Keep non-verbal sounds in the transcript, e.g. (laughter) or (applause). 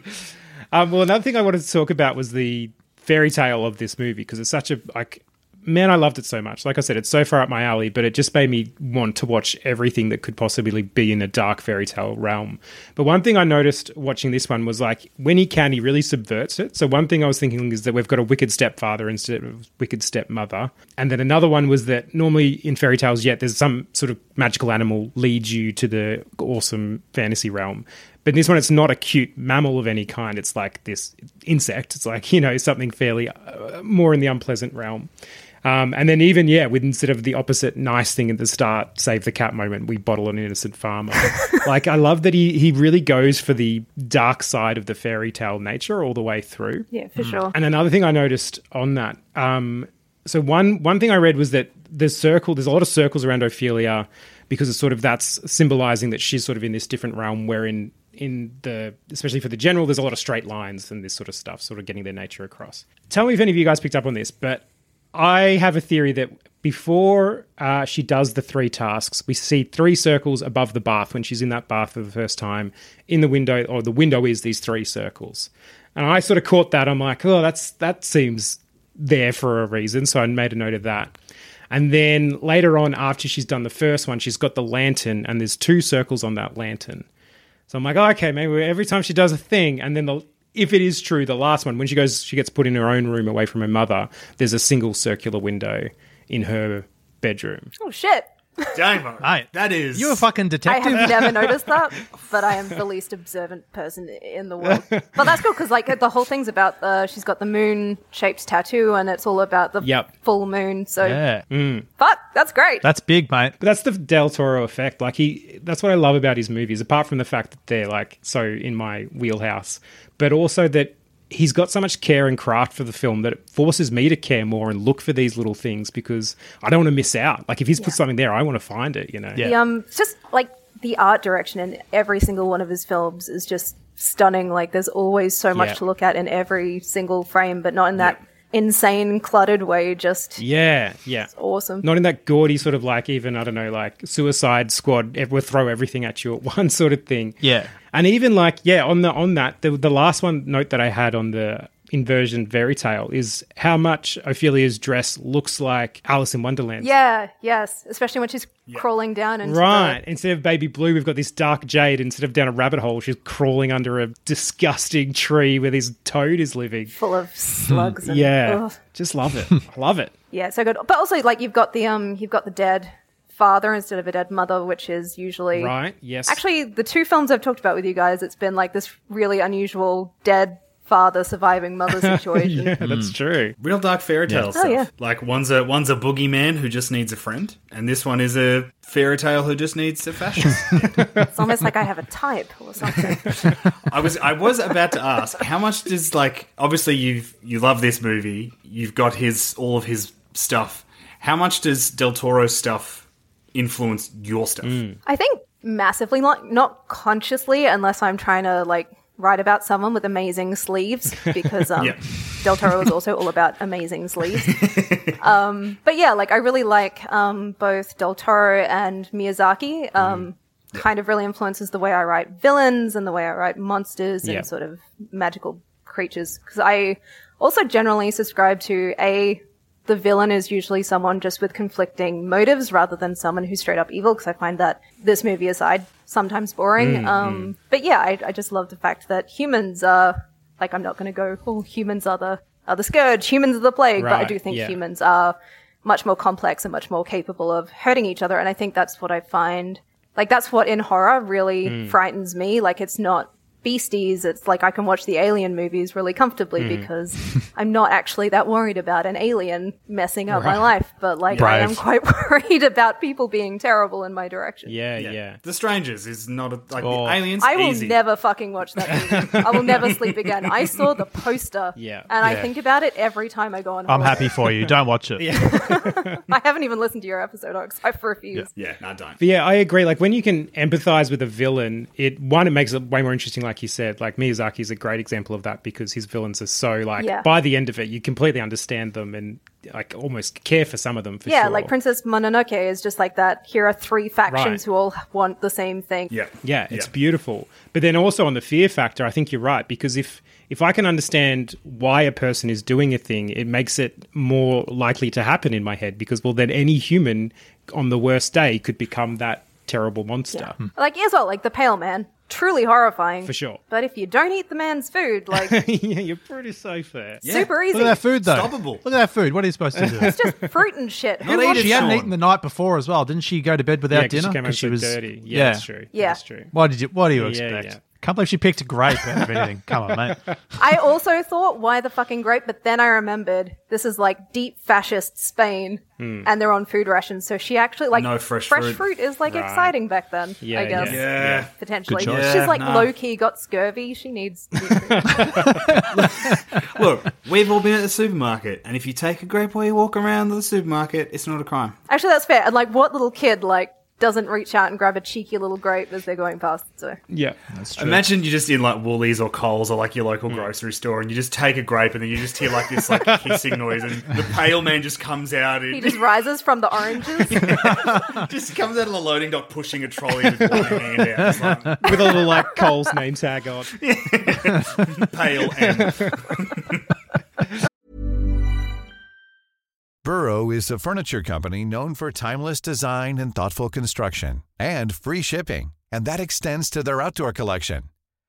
Um, well, another thing I wanted to talk about was the fairy tale of this movie because it's such a like. Man, I loved it so much. Like I said, it's so far up my alley, but it just made me want to watch everything that could possibly be in a dark fairy tale realm. But one thing I noticed watching this one was like when he can, he really subverts it. So one thing I was thinking is that we've got a wicked stepfather instead of wicked stepmother, and then another one was that normally in fairy tales, yet there's some sort of magical animal leads you to the awesome fantasy realm. But in this one, it's not a cute mammal of any kind. It's like this insect. It's like, (laughs) you know, something fairly uh, more in the unpleasant realm. Um, and then even, yeah, with instead of the opposite nice thing at the start, save the cat moment, we bottle an innocent farmer. (laughs) like, I love that he, he really goes for the dark side of the fairy tale nature all the way through. yeah, for sure. And another thing I noticed on that, um, so one one thing I read was that the circle, there's a lot of circles around Ophelia because it's sort of that's symbolizing that she's sort of in this different realm wherein in the especially for the general, there's a lot of straight lines and this sort of stuff, sort of getting their nature across. Tell me if any of you guys picked up on this, but I have a theory that before uh, she does the three tasks, we see three circles above the bath when she's in that bath for the first time. In the window, or the window is these three circles, and I sort of caught that. I'm like, oh, that's that seems there for a reason, so I made a note of that. And then later on, after she's done the first one, she's got the lantern, and there's two circles on that lantern. So I'm like, oh, okay, maybe every time she does a thing, and then the if it is true, the last one when she goes, she gets put in her own room away from her mother. There's a single circular window in her bedroom. Oh shit! Damo, (laughs) Mate, that is You're a fucking detective. I detective? have never noticed that, (laughs) but I am the least observant person in the world. But that's cool because like the whole thing's about the she's got the moon shaped tattoo and it's all about the Yep. full moon. So yeah, mm. fuck, that's great. that's big, mate. But that's the Del Toro effect. Like he, that's what I love about his movies. Apart from the fact that they're like so in my wheelhouse, but also that he's got so much care and craft for the film that it forces me to care more and look for these little things because I don't want to miss out. Like if he's put something there, I want to find it. You know. Yeah. The, um, just like the art direction in every single one of his films is just stunning. Like there's always so much Yeah. to look at in every single frame, but not in that insane cluttered way. Just Yeah. Yeah. awesome. Not in that gaudy sort of like even I don't know like Suicide Squad. ev- We'll throw everything at you at (laughs) once sort of thing. Yeah. and even like yeah on the on that the, the last one note that I had on the inversion fairy tale is how much Ophelia's dress looks like Alice in Wonderland. yeah, yes, especially when she's crawling down and Right. the- Instead of baby blue, we've got this dark jade. Instead of down a rabbit hole, she's crawling under a disgusting tree where this toad is living. full of slugs. And, Yeah. ugh. Just love it. I love it. (laughs) Yeah, so good. But also, like, you've got the um, you've got the dead father instead of a dead mother, which is usually Right? Yes. Actually, the two films I've talked about with you guys, it's been like this really unusual dead father surviving mother (laughs) situation. yeah, that's hmm. true. Real dark fairy tale stuff. Oh, yeah. Like one's a one's a boogeyman who just needs a friend, and this one is a fairy tale who just needs a fascist. (laughs) It's almost like I have a type or something. I was I was about to ask how much does like obviously you've you love this movie, you've got his all of his stuff. How much does Del Toro stuff influence your stuff? Hmm. I think massively, not not consciously, unless I'm trying to like write about someone with amazing sleeves, (laughs) because um. Del Toro is also all about amazing sleeves. (laughs) um, but yeah, like I really like um, both Del Toro and Miyazaki. Um, Kind of really influences the way I write villains and the way I write monsters and sort of magical creatures. Because I also generally subscribe to a the villain is usually someone just with conflicting motives rather than someone who's straight up evil because I find that this movie aside sometimes boring. Mm, um, but yeah, I, I just love the fact that humans are like I'm not going to go oh humans are the are the scourge, humans are the plague, but I do think yeah. humans are much more complex and much more capable of hurting each other, and I think that's what I find like that's what in horror really Hmm. frightens me. Like it's not beasties. It's like I can watch the alien movies really comfortably Hmm. because (laughs) I'm not actually that worried about an alien messing up my life. But like I am quite (laughs) worried about people being terrible in my direction. Yeah, yeah. The Strangers is not a, like Oh. the aliens. I will easy. never fucking watch that (laughs) movie. I will never sleep again. I saw the poster, Yeah. and I think about it every time I go on. I'm holiday. happy for you. Don't watch it. I haven't even listened to your episode, Ox. I refuse. Yeah, no, don't. But yeah, I agree. Like when you can empathize with a villain, it one it makes it way more interesting. Like you said, like Miyazaki is a great example of that because his villains are so like Yeah. by the end of it, you completely understand them and like almost care for some of them. For Yeah, sure. like Princess Mononoke is just like that. Here are three factions Right. who all want the same thing. Yeah, Yeah, it's Yeah. beautiful. But then also on the fear factor, I think you're right because if if I can understand why a person is doing a thing, it makes it more likely to happen in my head because well then any human on the worst day could become that terrible monster. Hmm. Like as well, like the Pale Man, truly horrifying For sure. But if you don't eat the man's food, (laughs) like yeah, you're pretty safe there. super easy. Look at that food, though. Stoppable. Look at that food. What are you supposed to do? It's just fruit and shit. Who Not wants she hadn't Sean. eaten the night before as well. Didn't she go to bed without Yeah, 'cause dinner? she came home 'Cause so was dirty. Yeah, that's true. Yeah. That's true. What did you? What do you Yeah, expect? Yeah. Can't believe she picked a grape out of anything. (laughs) Come on, mate. I also thought, why the fucking grape? But then I remembered this is like deep fascist Spain, Hmm. and they're on food rations. So she actually like No fresh fruit. is like Right. exciting back then. Yeah, I guess yeah. Yeah. potentially. Good choice. She's like Yeah, low key got scurvy. She needs. nutrition. (laughs) (laughs) Look, we've all been at the supermarket, and if you take a grape while you walk around the supermarket, it's not a crime. actually, that's fair. And like, what little kid like doesn't reach out and grab a cheeky little grape as they're going past? So Yeah. Imagine you're just in like Woolies or Coles or like your local grocery store, and you just take a grape, and then you just hear like this like hissing noise, and the pale man just comes out. he And just rises from the oranges. (laughs) just comes out of the loading dock, pushing a trolley with one hand out. Like, With a little like Coles name tag on. (laughs) pale and Burrow is a furniture company known for timeless design and thoughtful construction and free shipping, and that extends to their outdoor collection.